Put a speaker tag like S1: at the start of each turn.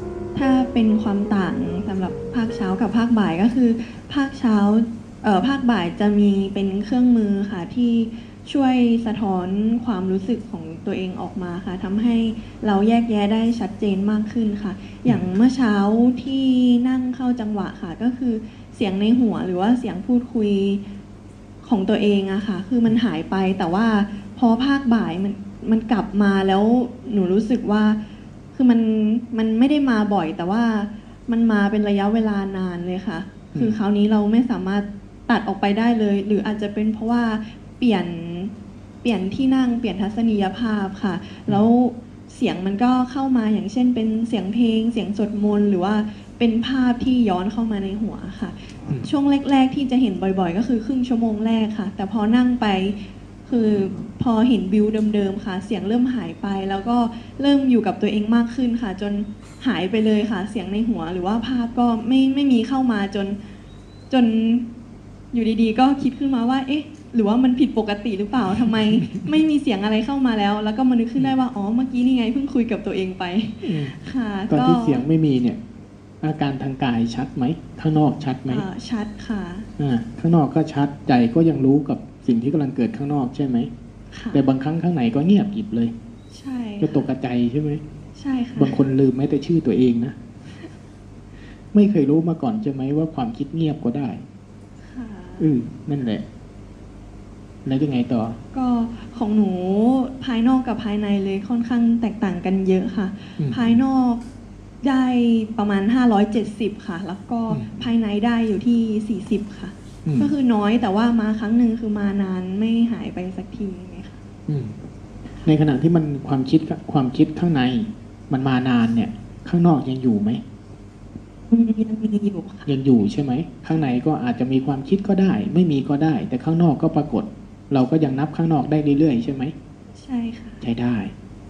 S1: ถ้าเป็นความต่างสำหรับภาคเช้ากับภาคบ่ายก็คือ ภาคเช้าเอ่อภาคบ่ายจะมีเป็นเครื่องมือค่ะที่ช่วยสะท้อนความรู้สึกของตัวเองออกมาค่ะทำให้เราแยกแยะได้ชัดเจนมากขึ้นค่ะ อย่างเมื่อเช้าที่นั่งเข้าจังหวะค่ะ ก็คือเสียงในหัวหรือว่าเสียงพูดคุยของตัวเองอะค่ะ คือมันหายไปแต่ว่าพอภาคบ่ายมันมันกลับมาแล้วหนูรู้สึกว่า คือมันมันไม่ได้มาบ่อย แต่ว่ามันมาเป็นระยะเวลานานเลยค่ะ คือคราวนี้เราไม่สามารถตัดออกไปได้เลย หรืออาจจะเป็นเพราะว่าเปลี่ยนเปลี่ยนที่นั่งเปลี่ยนทัศนียภาพค่ะ แล้วเสียงมันก็เข้ามาอย่างเช่น เป็นเสียงเพลง เสียงสวดมนต์หรือว่าเป็นภาพที่ย้อนเข้ามาในหัวค่ะ
S2: อืม
S1: ช่วงแรก ๆ ที่จะเห็นบ่อย ๆ ก็คือครึ่งชั่วโมงแรกค่ะ แต่พอนั่งไป คือพอเห็นวิวเดิมๆค่ะ เสียงเริ่มหายไป แล้วก็เริ่มอยู่กับตัวเองมากขึ้นค่ะ จนหายไปเลยค่ะ เสียงในหัว หรือว่าภาพก็ไม่ไม่มีเข้ามาจนจนอยู่ดีๆ ก็คิดขึ้นมาว่า เอ๊ะ หรือว่ามันผิดปกติหรือเปล่าทำไม ไม่มีเสียงอะไรเข้ามาแล้ว แล้วก็มานึกขึ้นได้ว่า อ๋อ เมื่อกี้นี่ไงเพิ่งคุยกับตัวเองไป
S2: อืม
S1: ค่ะ
S2: ตอนที่เสียงไม่มีเนี่ย อาการทางกายชัดไหม ข้างนอกชัดไหม
S1: เอ่อชัดค่ะ
S2: อ่า ข้างนอกก็ชัด ใจก็ยังรู้กับ สิ่งที่กำลังเกิดข้างนอกใช่ไหม
S1: ค่ะ
S2: แต่บางครั้งข้างในก็เงียบกริบเลย
S1: ใช่
S2: ก็ตก
S1: ค่ะ
S2: กระใจใช่ไหม
S1: ใช่ค่ะ
S2: บางคนลืมแม้แต่ชื่อตัวเองนะ ไม่เคยรู้มาก่อนใช่ไหมว่าความคิดเงียบก็ได้
S1: ค่ะ
S2: อือนั่นแหละแล้วยังไงต่อ
S1: ก็ของหนูภายนอกกับภายในเลยค่อนข้างแตกต่างกันเยอะค่ะ
S2: อืม
S1: ภายนอกได้ประมาณ 570 ค่ะ แล้วก็
S2: อืม
S1: ภายในได้อยู่ที่ 40 ค่ะ
S2: อืม
S1: ก็คือน้อยแต่ว่ามาครั้งหนึ่งคือมานานไม่หายไปสักทีไงค่ะ
S2: อืมในขณะที่มันความคิดความคิดข้างในมันมานานเนี่ย ข้างนอกยังอยู่ไหม
S1: ยังมีอยู่ค่ะ
S2: ยังอยู่ใช่ไหมข้างในก็อาจจะมีความคิดก็ได้ ไม่มีก็ได้ แต่ข้างนอกก็ปรากฏ เราก็ยังนับข้างนอกได้เรื่อยๆใช่ไหม
S1: ใช่ค่ะ
S2: ใช้ได้